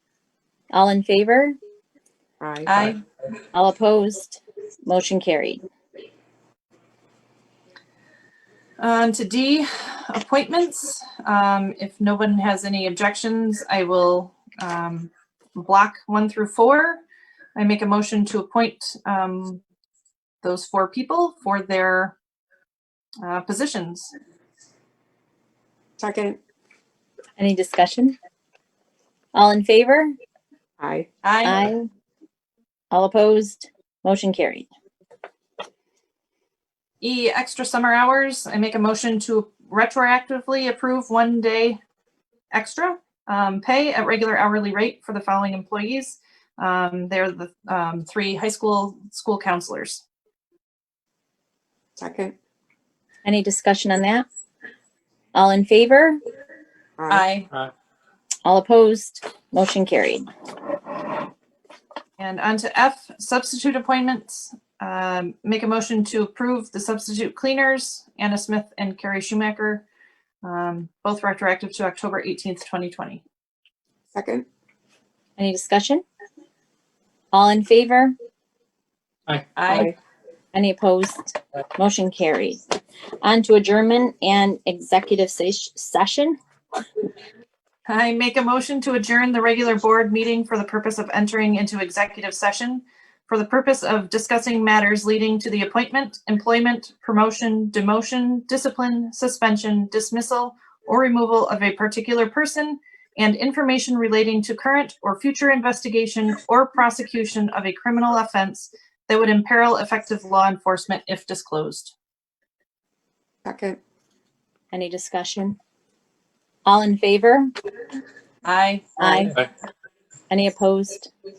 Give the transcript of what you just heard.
All in favor? Aye. Aye. All opposed? Motion carried. On um, to D, appointments. Um, If no one has any objections, I will um, block one through four. I make a motion to appoint um, those four people for their uh, positions. Second. Any discussion? All in favor? Aye. Aye. All opposed? Motion carried. E, extra summer hours. I make a motion to retroactively approve one day extra um, pay at regular hourly rate for the following employees. Um, They're the um, three high school, school counselors. Second. Any discussion on that? All in favor? Aye. All opposed? Motion carried. And on to F, substitute appointments. Um, Make a motion to approve the substitute cleaners, Anna Smith and Carrie Schumacher, um, both retroactive to October 18th, 2020. Second. Any discussion? All in favor? Aye. Any opposed? Motion carried. On to adjournment and executive ses- session. I make a motion to adjourn the regular board meeting for the purpose of entering into executive session for the purpose of discussing matters leading to the appointment, employment, promotion, demotion, discipline, suspension, dismissal, or removal of a particular person and information relating to current or future investigation or prosecution of a criminal offense that would imperil effective law enforcement if disclosed. Second. Any discussion? All in favor? Aye. Aye. Any opposed?